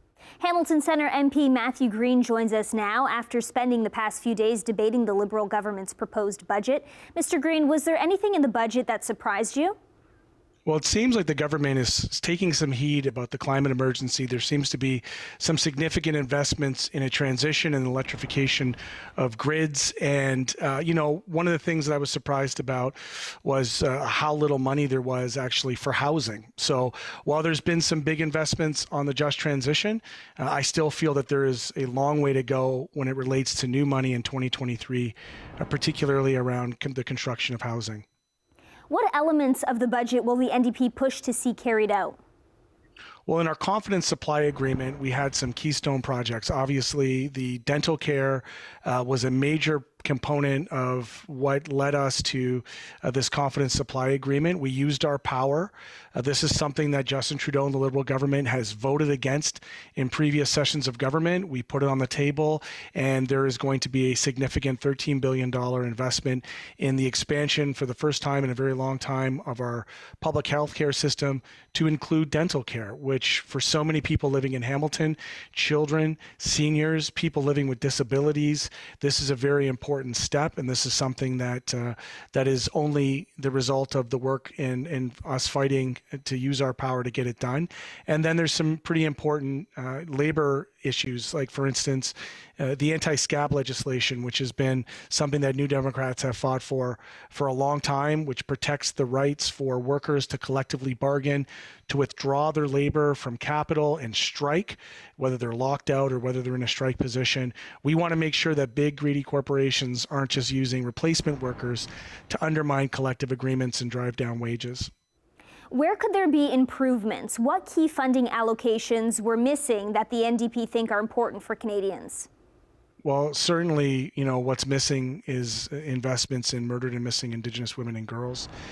Hamilton Centre MP Matthew Green joins us now after spending the past few days debating the Liberal government's proposed budget. Mr. Green, was there anything in the budget that surprised you? Well, it seems like the government is taking some heed about the climate emergency. There seems to be some significant investments in a transition and electrification of grids. And, uh, you know, one of the things that I was surprised about was uh, how little money there was actually for housing. So while there's been some big investments on the just transition, uh, I still feel that there is a long way to go when it relates to new money in 2023, uh, particularly around the construction of housing. What elements of the budget will the NDP push to see carried out? Well, in our confidence supply agreement, we had some keystone projects. Obviously, the dental care uh, was a major component of what led us to uh, this confidence supply agreement. We used our power. Uh, this is something that Justin Trudeau and the Liberal government has voted against in previous sessions of government. We put it on the table, and there is going to be a significant $13 billion investment in the expansion for the first time in a very long time of our public health care system to include dental care, which for so many people living in Hamilton, children, seniors, people living with disabilities, this is a very important important step, and this is something that uh, that is only the result of the work in in us fighting to use our power to get it done. And then there's some pretty important uh, labor issues, like for instance, uh, the anti-scab legislation, which has been something that New Democrats have fought for for a long time, which protects the rights for workers to collectively bargain, to withdraw their labor from capital and strike, whether they're locked out or whether they're in a strike position. We want to make sure that big greedy corporations aren't just using replacement workers to undermine collective agreements and drive down wages. Where could there be improvements? What key funding allocations were missing that the NDP think are important for Canadians? Well, certainly, you know, what's missing is investments in murdered and missing Indigenous women and girls.